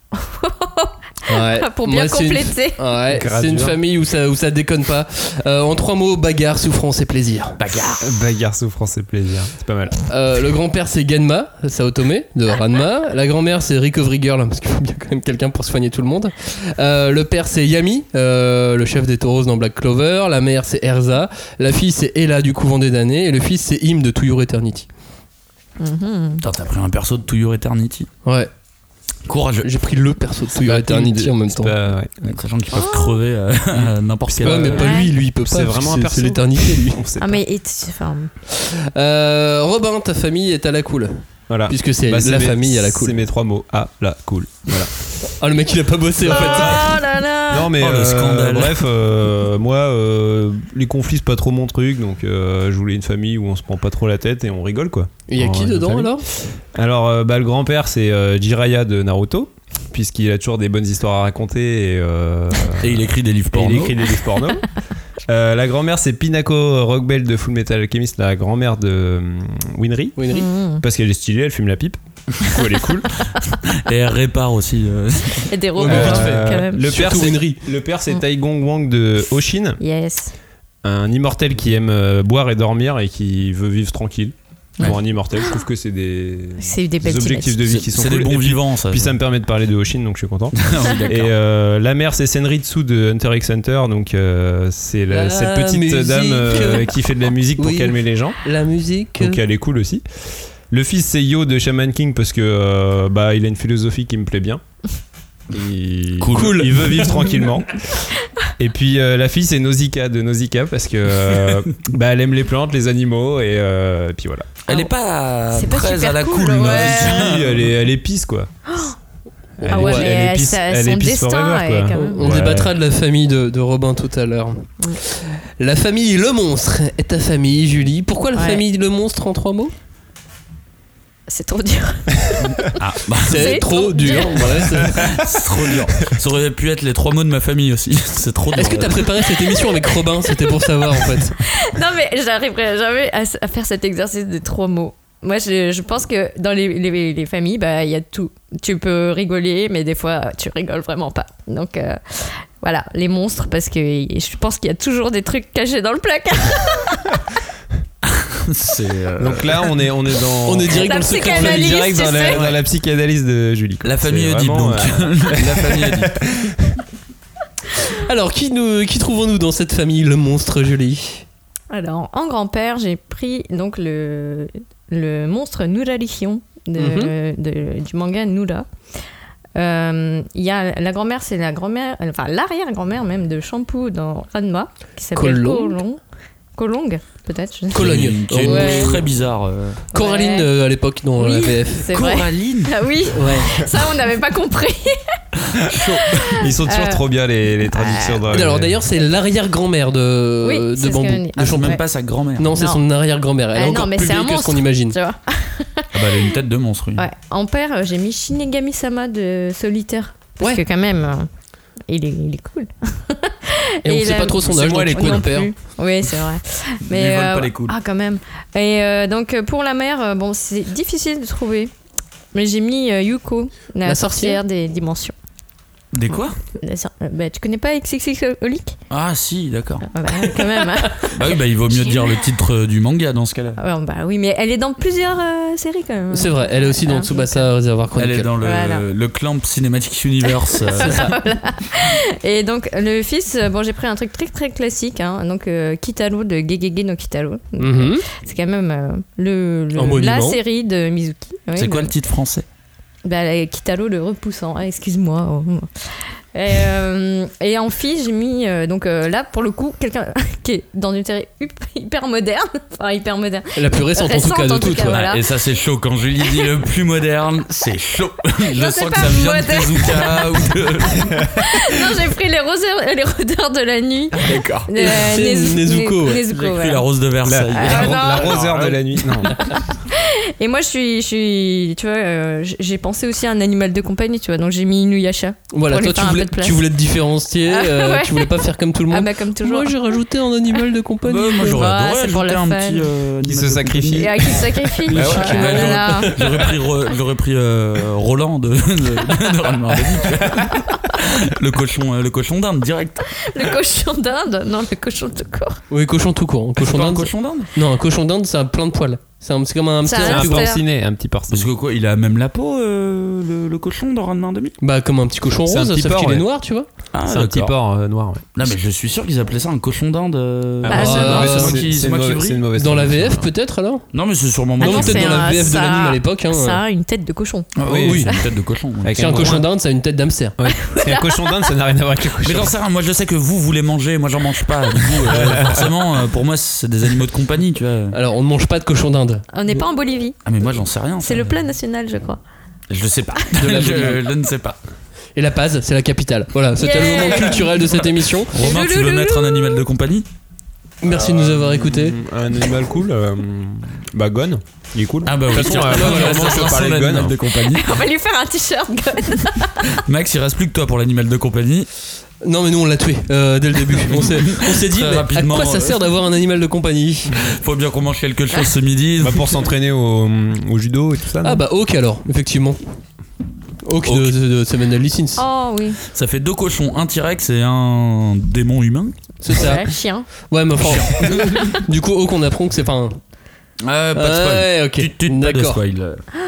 Ouais. Ah, Pour bien Moi, c'est une- compléter. Ouais, Gras c'est une dur. famille où ça, où ça déconne pas. Euh, en trois mots, bagarre, souffrance et plaisir. Bagarre. Euh, Bagarre, souffrance et plaisir. C'est pas mal. Euh, le grand-père c'est Ganma, Saotome de Ranma. La grand-mère c'est Recovery Girl, hein, parce qu'il faut bien quand même quelqu'un pour soigner tout le monde. Euh, le père c'est Yami, euh, le chef des taureaux dans Black Clover. La mère c'est Erza. La fille c'est Ella du couvent des damnés. Et le fils c'est Im de To Your Eternity. Mhm. Putain, t'as pris un perso de To Your Eternity. Ouais, Courageux. j'ai pris le perso de To Your Eternity en même temps. C'est pas- ouais. Donc, Sachant qu'ils Oh. peuvent crever à, à Mm. n'importe quel. Ouais, mais pas Ouais. lui, lui il peut pas. parce C'est que vraiment un C'est perso. l'éternité lui. On sait Ah pas. mais et- enfin, Euh, Robin, ta famille est à la cool. Voilà. Puisque c'est Bah, c'est la mes- famille à la C'est cool. mes trois mots. Ah, là, cool. Voilà. Ah, le mec il a pas bossé en Oh fait. là Ah. là. Non mais Oh, le euh, scandale. bref, euh, moi euh, les conflits c'est pas trop mon truc, donc euh, je voulais une famille où on se prend pas trop la tête et on rigole quoi. Il y a En- qui une dedans Oh, famille. alors Alors euh, bah, le grand-père c'est euh, Jiraiya de Naruto, puisqu'il a toujours des bonnes histoires à raconter et, euh, Et il écrit des livres et porno. il écrit des livres porno. Euh, la grand-mère c'est Pinako Rockbell de Full Metal Alchemist, la grand-mère de hum, Winry, Winry parce qu'elle est stylée, elle fume la pipe. coup, elle est cool. Et elle répare aussi. euh, Et des robots, Ah, euh, Ouais, mais vite fait. quand même. Euh, Le père, Surtout c'est Winry. le père, c'est Mm. Tai Gong Wang de Hoshin, Yes. un immortel qui aime euh, boire et dormir et qui veut vivre tranquille. Pour un immortel, je trouve que c'est des, C'est des des belles objectifs de vie C'est qui sont c'est des cool. bons Et puis- vivants, ça. Puis ça me permet de parler de Hoshin, donc je suis content. Ah oui, d'accord. Et euh, la mère, c'est Senritsu de Hunter x Hunter, donc euh, c'est la- La cette petite musique. dame euh, qui fait de la musique pour Oui. calmer les gens. La musique. Donc elle est cool aussi. Le fils, c'est Yo de Shaman King parce que euh, bah, il a une philosophie qui me plaît bien. Il, Cool. Cool. il veut vivre tranquillement. Et puis euh, la fille, c'est Nausicaa de Nausicaa parce que euh, bah, elle aime les plantes, les animaux et, euh, et puis voilà. Elle est pas C'est pas très super à la cool, hein. cool. ouais. Si, elle, est, elle est pisse quoi. Elle Ah est- ouais, mais elle est elle, pisse- ça- elle son est pisse destin forever, est quoi. quand même- On Ouais. débattra de la famille de, de Robin tout à l'heure. La famille Le Monstre est ta famille, Julie. Pourquoi la Ouais. famille Le Monstre en trois mots C'est trop dur. Ah, bah, C'est trop dur. Voilà, c'est- c'est trop dur. Ça aurait pu être les trois mots de ma famille aussi. C'est trop dur. Est-ce que t'as préparé cette émission avec Robin C'était pour savoir en fait. Non, mais j'arriverai jamais à, s- à faire cet exercice des trois mots. Moi, je, je pense que dans les, les- les familles, bah, il y a tout. Tu peux rigoler, mais des fois, tu rigoles vraiment pas. Donc, euh, voilà, les monstres, parce que je pense qu'il y a toujours des trucs cachés dans le placard. C'est, euh, Donc là, on est, on est dans. On est direct La dans le secret. on est psychanalyse, direct tu dans sais. la, dans la psychanalyse de Julie. quoi. La famille C'est Oedipe, vraiment, donc. euh, la famille Oedipe. Alors, qui, nous, qui trouvons-nous dans cette famille Le Monstre, Julie Alors, en grand-père, j'ai pris donc le, le monstre Nurarihion de, Mhm. de- du manga Nura. Euh, Il y a la grand-mère, c'est la grand-mère, enfin l'arrière-grand-mère même de Shampoo dans Ranma, qui s'appelle Kolong. Kolong. Kolong, peut-être. je ne sais Cologne. Qui est une Ouais. bouche très bizarre. euh. pas. Coraline Ouais. euh, à l'époque dans Oui, la VF. c'est vrai. Coraline. Ah oui, ça on n'avait pas compris. Ils sont toujours Euh, trop bien les, les traductions. dans- Alors d'ailleurs, c'est l'arrière-grand-mère de, Oui, de c'est ce Bambou. qu'elle dit. de Ah, c'est Shampoo. même pas sa grand-mère. Non, c'est Non. son arrière-grand-mère. Elle Ah est non, encore mais plus c'est un vieille que ce qu'on monstre. imagine. Tu vois. Ah bah, elle a une tête de monstre. oui. Ouais. En père, euh, j'ai mis Shinigami Sama de Solitaire. Parce Ouais. que quand même, euh, il est, il est cool. Et, on Et sait la- pas trop son C'est âge, moi, donc les on peut couilles. le perdre. Oui, c'est vrai. Ils Mais lui volent euh, pas les couilles. ah, quand même. Et euh, donc euh, pour la mère, euh, bon, c'est difficile de trouver. Mais j'ai mis euh, Yuko, la, La sorcière. sorcière des dimensions. ah. Des quoi La sor- euh, bah, tu connais pas XXX Olic Ah si, d'accord. Ah, bah, Quand même. hein. Bah oui, bah il vaut mieux dire le titre euh, du manga dans ce cas-là. Ah, bon, bah oui, mais elle est dans plusieurs euh, séries quand même. C'est vrai, elle est aussi dans Ah, Tsubasa Reservoir Elle est Chronicle. dans le, Voilà. le Clamp Cinematic Universe. euh, Et donc le fils, euh, bon, j'ai pris un truc très très classique. hein. donc euh, Kitaro de Gegege no Kitaro. Mhm. C'est quand même euh, le, le- Un monument. la série de Mizuki. Oui, c'est quoi le- le titre français Bah, la- Kitaro le repoussant. Ah, excuse-moi. Oh. Et, euh, et en fille, j'ai mis euh, donc euh, là pour le coup quelqu'un qui est dans une série hup- hyper moderne, enfin hyper moderne. La plus récente en tout Récente, cas de en tout toutes. cas, ouais. ben voilà. Et ça c'est chaud quand Julie dit le plus moderne, c'est chaud. Je Non, c'est sens que pas ça vient de moderne. Tezuka ou de Non, j'ai pris les roseurs, euh, les rôdeurs de la nuit. D'accord. Euh, C'est Nezu- Nezuko, Ne- ouais. Nezuko, J'ai cru voilà. la rose de La, Versailles. la- non. la roseur de la nuit. Non. Et moi, je suis, je suis, tu vois, euh, j- j'ai pensé aussi à un animal de compagnie, tu vois. Donc j'ai mis Inuyasha. Voilà, Pour toi lui tu faire un voulais, peu de place. tu voulais te différencier, Ah, euh, ouais. tu voulais pas faire comme tout le Ah monde. bah comme toujours. Moi j'ai rajouté un animal de Bah, compagnie. moi j'aurais Ouais, adoré c'est pour ajouter la un fun. petit. euh, Qui animal se de sacrifie. Et à qui se sacrifie Bah ouais. Ah là là. compagnie. J'aurais pris, re- j'aurais pris euh, Roland de, de, de Ranma Orléans. le cochon, euh, le cochon d'Inde direct. Le cochon d'Inde Non, le cochon de corps. Oui, cochon tout court. hein. Cochon Pas un d'Inde. cochon d'Inde Non, un cochon d'Inde, ça a plein de poils. C'est un- c'est comme un Ça hamster. C'est un hamster. porcinet, un petit porcinet. Parce que quoi, il a même la peau, euh, le, le cochon dans Ranma 1,5 Bah, comme un petit cochon C'est un rose, petit sauf porc, qu'il est ouais. noir, tu vois. Ah, C'est un petit d'accord. porc euh, noir. ouais. Non, mais je suis sûr qu'ils appelaient ça un cochon d'Inde. euh, Ah, bah, euh, c'est non, vrai. mais c'est C'est- moi qui, c'est moi qui brille. une mauvaise Dans la traduction. VF, peut-être alors Non, mais c'est sûrement moi Non, Ah non, qui peut-être c'est dans la un- VF de ça- l'anime à l'époque. Hein. Ça a une tête de cochon. Ah, Oui. oui, c'est une tête de cochon. ouais. Avec Si un un cochon groin. d'Inde, ça a une tête d'hamster. Ouais. Parce qu'un cochon d'Inde, ça n'a rien à voir avec le cochon. Mais j'en sais rien, moi je sais que vous, vous les mangez, moi j'en mange pas. Du coup, euh, forcément, euh, pour moi, c'est des animaux de compagnie, tu vois. Alors, on ne mange pas de cochon d'Inde. On n'est pas en Bolivie. Ah, mais moi j'en sais rien. C'est ça. le plat national, je crois. Je sais pas. De la je, Bolivie. je ne sais pas. Et La Paz, c'est la capitale. Voilà, c'était Yeah. le moment culturel de cette émission. Romain, tu veux mettre un animal de compagnie Merci de nous avoir écoutés. Un animal cool. euh, Bah, Gone. Il est cool. Ah, bah De oui, toute façon, tiens, euh, à la Gone, fin du il reste roman, je un vais seul parler de Gone. animal de compagnie. On va lui faire un t-shirt, God. Max, il reste plus que toi pour l'animal de compagnie. Non mais nous on l'a tué euh, dès le début. On s'est, on s'est dit Très mais à rapidement, quoi ça euh, sert d'avoir un animal de compagnie Faut bien qu'on mange quelque chose ce midi. Bah, pour s'entraîner au, au judo et tout ça. non Ah bah ok alors, effectivement. Ok de, de, de Seven Deadly Sins. Oh oui, Ça fait deux cochons, un T-Rex et un démon humain. C'est ça. ouais, chien. Ouais mais enfin, du coup oh qu'on apprend que c'est pas un... Euh, pas de spoil. Ouais ok. Tu- tu- pas de D'accord. spoil.